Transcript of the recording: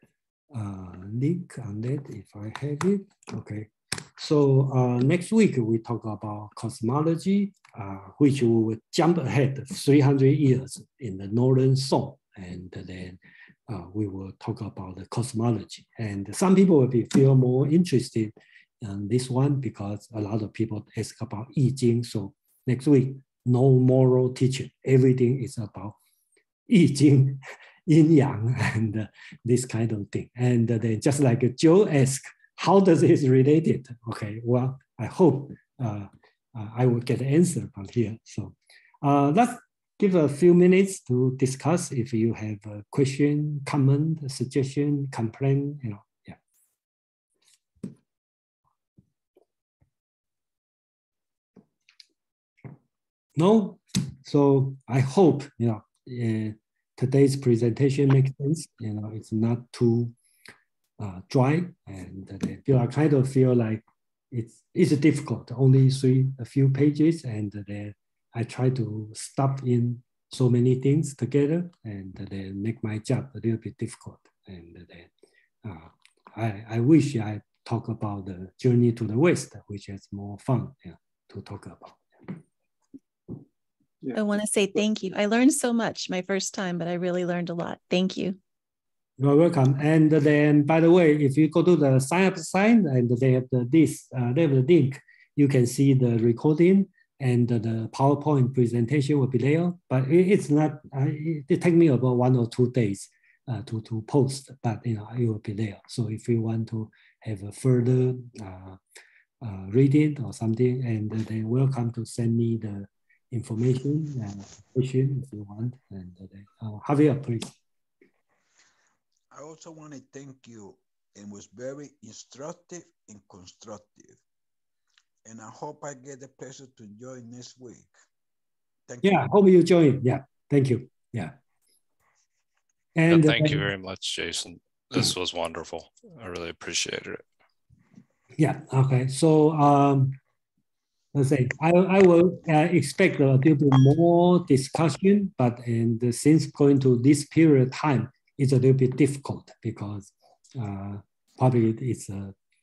uh, link on that if I have it. Okay. So uh, next week we talk about cosmology, uh, which will jump ahead 300 years in the Northern Song. And then uh, we will talk about the cosmology. And some people will be, feel more interested in this one because a lot of people ask about I Ching. So next week, no moral teaching. Everything is about 易经, yin yang, and this kind of thing. And then just like Joe asked, how does it related? Okay, well, I hope uh, uh I will get an answer from here. So uh, let's give a few minutes to discuss if you have a question, comment, suggestion, complaint, you know, yeah. No, so I hope, you know, today's presentation makes sense. You know, it's not too uh, dry, and they feel I kind of feel like it's it's difficult. Only three a few pages, and then I try to stop in so many things together, and then make my job a little bit difficult. And then uh, I I wish I talk about the journey to the west, which is more fun yeah, to talk about. Yeah. I want to say thank you. I learned so much my first time, but I really learned a lot. Thank you. You're welcome. And then, by the way, if you go to the sign up sign and they have the, this, uh, they have the link, you can see the recording and the PowerPoint presentation will be there. But it, it's not, uh, it, it take me about one or two days uh, to, to post, but you know, it will be there. So if you want to have a further uh, uh, reading or something, and then welcome to send me the information and question if you want. And uh, Javier, please. I also want to thank you. It was very instructive and constructive. And I hope I get the pleasure to join next week. Thank yeah, you. hope you join. Yeah, thank you. Yeah. And yeah, thank uh, you very much, Jason. This was wonderful. I really appreciated it. Yeah, okay. So um, say I, I will uh, expect a little bit more discussion, but and since going to this period of time, it's a little bit difficult because uh, probably it's uh,